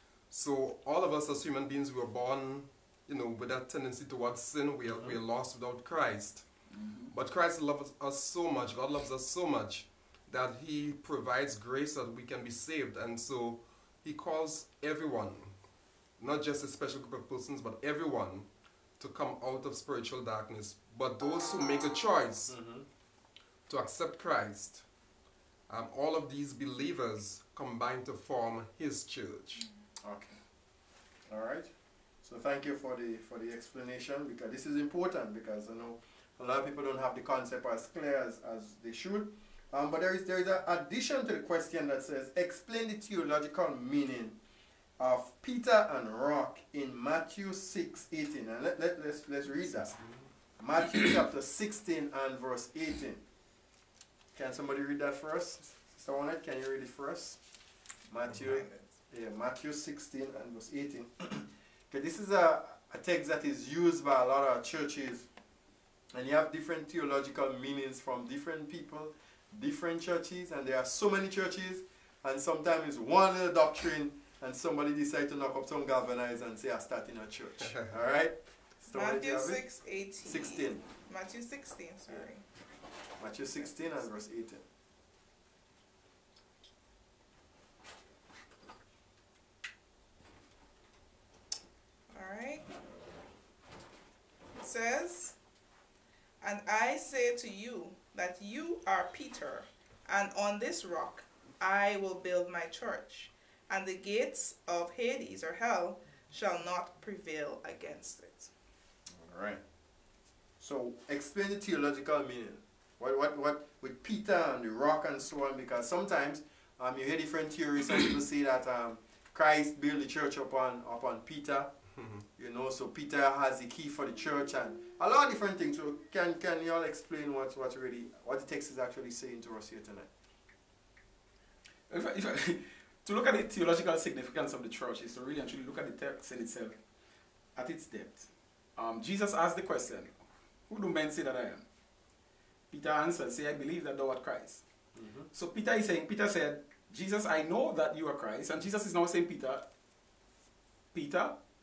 So all of us as human beings, we were born, you know, with that tendency towards sin. We are, we are lost without Christ. But Christ loves us so much, God loves us so much, that He provides grace that we can be saved. And so He calls everyone, not just a special group of persons, but everyone, to come out of spiritual darkness. But those who make a choice to accept Christ, um, all of these believers combine to form His church. Okay. Alright. So thank you for the for the explanation because this is important because I know a lot of people don't have the concept as clear as, as they should. Um, but there is there is an addition to the question that says explain the theological meaning of Peter and rock in Matthew 6, 18. And let, let, let's, let's read that. Matthew chapter 16 and verse 18. Can somebody read that for us? Sister Juanette, eh? can you read it for us? Matthew, yeah, Matthew 16 and verse 18. okay, this is a, a text that is used by a lot of churches. And you have different theological meanings from different people, different churches, and there are so many churches, and sometimes it's one little doctrine, and somebody decide to knock up some galvanize and say, I start in a church. Alright? Sister Matthew have 6, 18. 16. Matthew 16, sorry. Matthew 16 and verse 18. Alright. It says, And I say to you that you are Peter, and on this rock I will build my church, and the gates of Hades or hell shall not prevail against it. All right. So explain the theological meaning. What, what, what with Peter and the rock and so on, because sometimes um, you hear different theories and people say that um, Christ built the church upon upon Peter. You know, so Peter has the key for the church and a lot of different things. So can can you all explain what what really what the text is actually saying to us here tonight? If I, if I, to look at the theological significance of the church is to really actually look at the text in itself at its depth. Um, Jesus asked the question, Who do men say that I am? Peter answered, Say, I believe that thou art Christ. So Peter is saying, Peter said, Jesus, I know that you are Christ. And Jesus is now saying, Peter, Peter,